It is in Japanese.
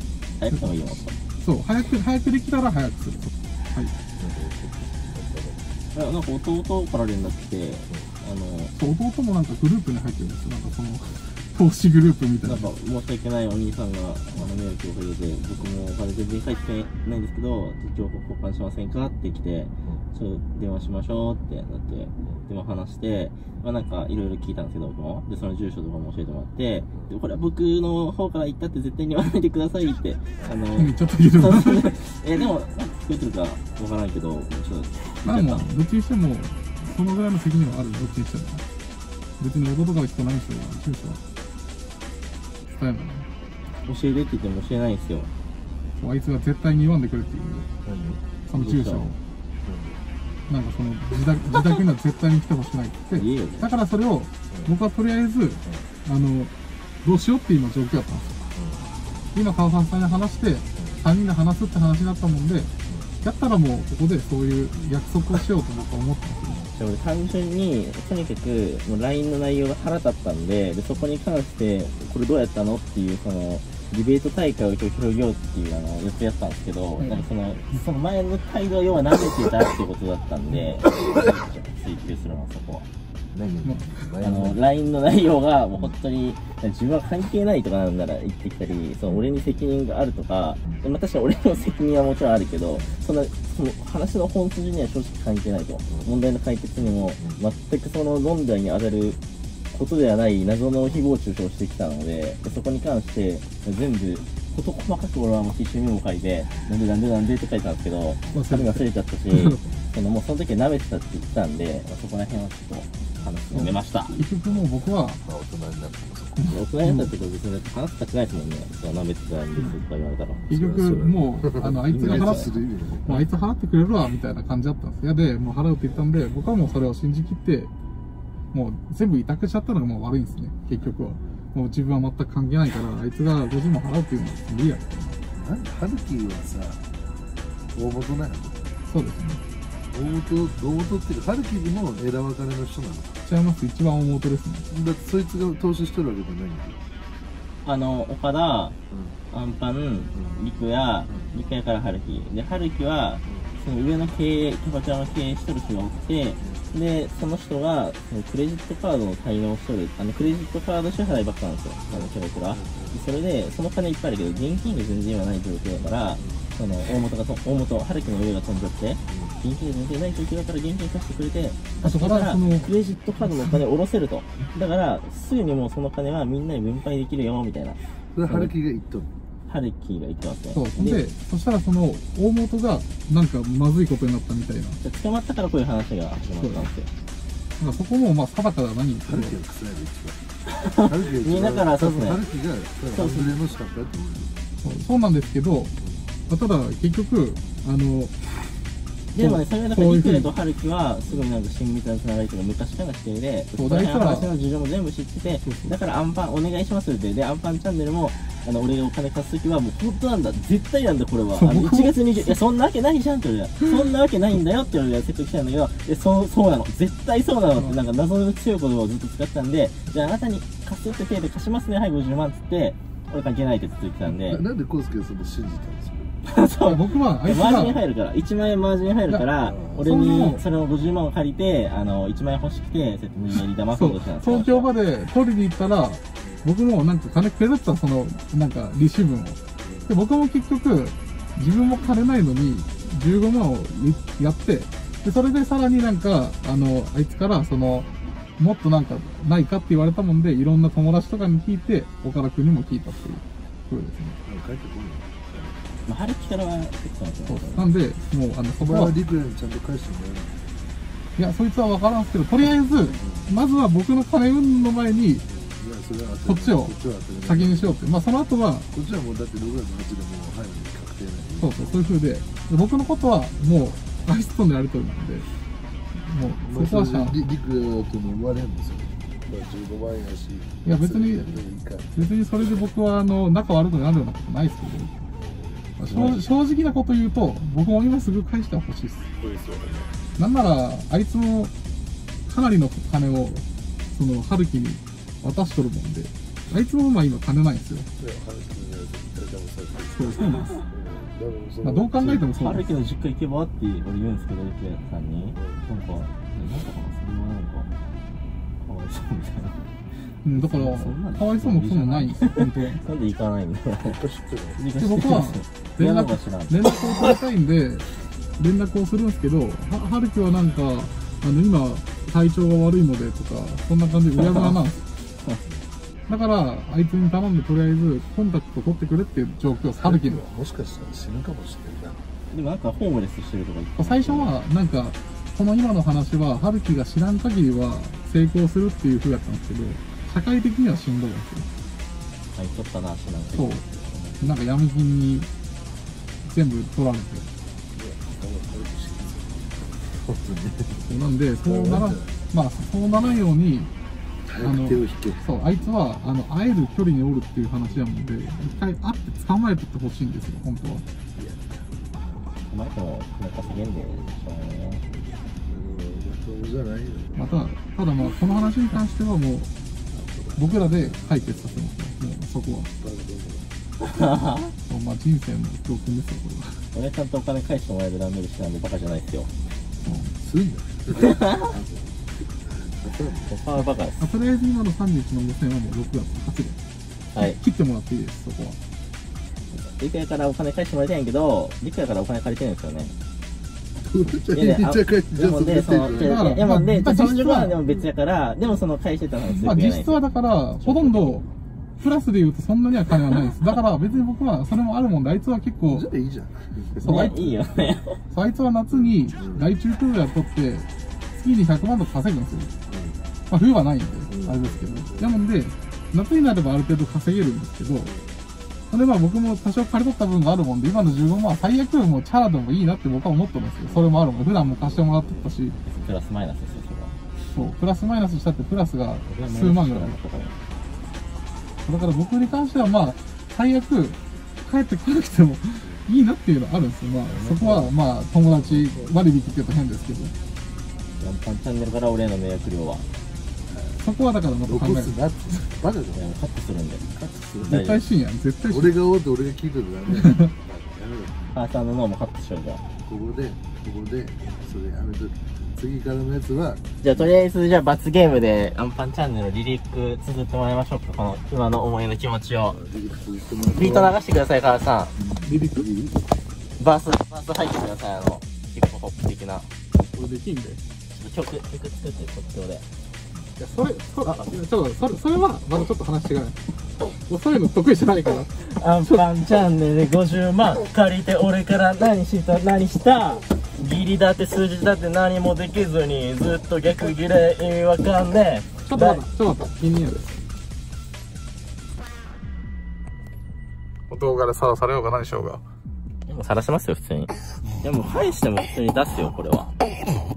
早くてもいいよ、そう、早く、早くできたら早くすると。はい。なんか弟から連絡来て、あの、そう弟もなんかグループに入ってるんですよ。なんかその、投資グループみたいなんなか申し訳ないお兄さんがあの迷惑をかけて僕もお金全然返ってないんですけど情報交換しませんかって来てちょっと電話しましょうってなって電話話してまあなんかいろいろ聞いたんですけど僕もでその住所とかも教えてもらってでこれは僕の方から言ったって絶対に言わないでくださいって あのうんちょっと言うそうと。えでもなんか聞こえてるかわからないけどちょっとまあもうどっちにしても、そのぐらいの責任はある、どっちにしても。別に弟が人何しようが、住所は。伝えない。た教えてって言っても教えないんですよ。あいつが絶対に言わんでくれっていう、その住所。を。なんかその自宅、自宅には絶対に来てほしくないって。言って、言えよだからそれを、僕はとりあえず、あの、どうしようっていう今状況だったんですよ。今川沢さんに話して、3人で話すって話になったもんで、やったらもうここでそういう約束をしようと僕は思ったんですよ。でも単純に、とにかく、もう LINE の内容が腹立ったんで、で、そこに関して、これどうやったのっていう、その、ディベート大会を今日広げようっていう、あの、やつやったんですけど、うんなんかその、その前の態度は要は舐めてたっていうことだったんで、追求するのはそこは。何あの、LINE の内容が、もう本当に、自分は関係ないとかなんなら言ってきたり、その俺に責任があるとか、でまあ、確かに俺の責任はもちろんあるけど、そんな、その話の本筋には正直関係ないと。問題の解決にも、全くその論題に当たることではない謎の誹謗中傷をしてきたので、でそこに関して、全部、事細かく俺はもう必死にメモ書いて、なんでなんでなんでって書いたんですけど、多分忘れちゃったし、そのもうその時は舐めてたって言ってたんで、まあそこら辺はちょっと話をめました。結局もう僕は、まあ大人になって大人になったって別に話す価値ないですもんね。そう舐めてたんですとか言われたら。結局もう、あの、あいつが払って、すもうあいつ払ってくれるわ、みたいな感じだったんです。いやで、もう払うって言ったんで、僕はもうそれを信じきって、もう全部委託しちゃったのがもう悪いんですね、結局は。もう自分は全く関係ないから、あいつが50万払うっていうのは無理やって。なんでハルキーはさ大元なの？そうですね。大元大元っていうかハルキーも枝分かれの人なの？違います、一番大元ですね。だってそいつが投資してるわけじゃないんだよ。あの、岡田、アンパン、リクヤ、リクヤからハルキ。で、ハルキは、その上の経営、キャバクラの経営しとる人がおって、で、その人が、そのクレジットカードの滞納をしとる、あの、クレジットカード支払いばっかなんですよ、あの、キャバクラ。でそれで、その金いっぱいあるけど、現金が全然今ない状況だから、その、大元がと、大元、ハルキの上が飛んじゃって、現金が全然ない状況だから現金貸してくれて、あそこからそのクレジットカードのお金を下ろせると。だから、すぐにもうその金はみんなに分配できるよ、みたいな。それハルキーが言っとるハルキーが言ってますね。そう。で、そしたらその、大元が、なんかまずいことになったみたいな。じゃあ捕まったからこういう話が始まったんですよ。なんかそこも、まあ、定かではないんですけどハルキーが臭いで一番ハルキーが一番みんなからそうっすね多分ハルキーがそう外れの仕方だと思うよそうそうなんですけど、まあただ、結局、あの、でもね、それはだから、リクレとハルキは、すごいなんか親密なつながりとか昔からしてで、そうこら辺だから話の事情も全部知っててだからアンパンお願いしますって、で、アンパンチャンネルも、あの、俺がお金貸すときは、もう本当なんだ、絶対なんだ、これは。あのそう僕も。1月20、いや、そんなわけないじゃんって言われた。そんなわけないんだよって言われて説得したんだけど、で、そう、そうなの。絶対そうなのって、なんか謎の強い言葉をずっと使ってたんで、じゃああなたに貸すって手で貸しますね、はい、50万っつって、俺関係ないってずっと言ってたんで、ななんでコウスケがそれ信じたんですか？そう。僕はあいつマージンが。入るから1万円マージン入るから俺にそれを50万を借りてあの1万円欲しくてそうやって無理やり騙そそううとしたんですよ。東京まで取りに行ったら僕もなんか金くれるってたそのなんか利子分を。で僕も結局自分も金ないのに15万をやってでそれでさらになんかあのあいつからそのもっとなんかないかって言われたもんでいろんな友達とかに聞いて岡田君にも聞いたっていう風ですね。帰ってこまあ春樹からは結構なんですよなんでもうあのそこはリクエにちゃんと返してもらいやそいつは分からんすけどとりあえずまずは僕の金運の前にえる。いや、それはこっちを先にしようってまあその後はこっちはもうだって6月の8でもう入るに確定ない。そうそう、そういう風で、で僕のことはもう、アイスとのやりとりなんで、もまあう、そこはしゃあそれでリクエとも思われんですよ。まあ15万円やし。いや別に別にそれで僕は、あの、仲悪くなるようなことないですけど、まあ正正直なこと言うと、僕も今すぐ返してほしいです。なんなら、あいつも、かなりの金を、その、春樹に渡しとるもんで、あいつもまあ今金ないんですよ。そうそう、なんです。まあ、どう考えてもそうなんです。春樹の実家行けばって俺言うんですけどリクエさんになんかなんだかなそれはなんかかわいそうみたいなうん、だから、かわいそうもクソもない。んですよ、本当。は。なんで行かないんだよ結果知ってるで僕は 連絡連絡を取りたいんで連絡をするんですけどは春樹はなんかあの今体調が悪いのでとかそんな感じでうやむやなんです。だからあいつに頼んでとりあえずコンタクト取ってくれっていう状況です春樹の。もしかしたら死ぬかもしれんな。でもなんかホームレスしてるとか言って。最初はなんかこの今の話は春樹が知らん限りは成功するっていう風だったんですけど社会的にはしんどいんですよ入ったなしなんかそうなんか闇金に全部取られて本当に。なんで、そうなら、まあ、そうならんように、早く手を引け。そう、あいつは、あの、会える距離におるっていう話なので、一回会って捕まえてってほしいんですよ、本当は。お前とも金稼げんでしょうがないねそうじゃないよ。また、ただまあ、この話に関してはもう、僕らで解決させます。ね、もうそこは。そうまあ、人生の教訓ですよ、これは。俺ちゃんとお金返してもらえるランドルしてなん。でバカじゃないですよすんだよ。パワーバカですあとりあえず今の31の5000はもう6月8で、はい。切ってもらっていいです、そこは。リクヤからお金返してもらいたいんやけどリクヤからお金借りてるんですよねいやいやじゃあ帰って、じゃあそれでもで、その、でいいやまあで、まあその15実質ははでも別やから、でもその返してたのにすまあ、実質はだから、ほとんど、プラスで言うとそんなには金はないです。だから別に僕は、それもあるもんで、あいつは結構じゃ、あいいじゃん。そう、あいね、いいよね。あいつは夏に外注クルーラー取って、月に100万とか稼ぐんですよ。まあ冬はないんで、あれですけど。なので、夏になればある程度稼げるんですけど、それは僕も多少借り取った分があるもんで、今の15万は最悪もうチャラでもいいなって僕は思ってるんですよ。それもあるもん。普段も貸してもらってたし、プラスマイナスですよ、それは。そう、プラスマイナスしたってプラスが数万ぐらい。だから僕に関してはまあ、最悪、帰ってこなくてもいいなっていうのはあるんですよ。まあ、そこはまあ、友達割引って言うと変ですけど、パンチャンネルから俺への迷惑料は、そこはだからまた考える。な。バカじゃん。いやカットするんで。カットする絶対深夜、絶対深俺夜。がおって俺が聞いてるとダメだ。母さんの脳もカットしようじゃあ。ここで、ここで、それやめとけ。次からのやつは、じゃあとりあえずじゃあ罰ゲームでアンパンチャンネルのリリック綴ってもらいましょうか。この今の思いの気持ちを。リリック言ってもらってビート流してください、母さリリック？バース、バース入ってください、あの、ヒップホップ的な。これできんで。い曲、曲作って、即興で。や、それ、そ、あ、いやちょっと、それ、それは、まだちょっと話違う。もうそういうの得意じゃないから。アンパンチャンネルで50万借りて俺から何した？何したギリだって数字だって何もできずにずっと逆ギレ意味わかんねえちょっと待った、ちょっと待った。気になる。動画でさらされようが何しようが。でも晒せますよ普通にでも返しても普通に出すよこれは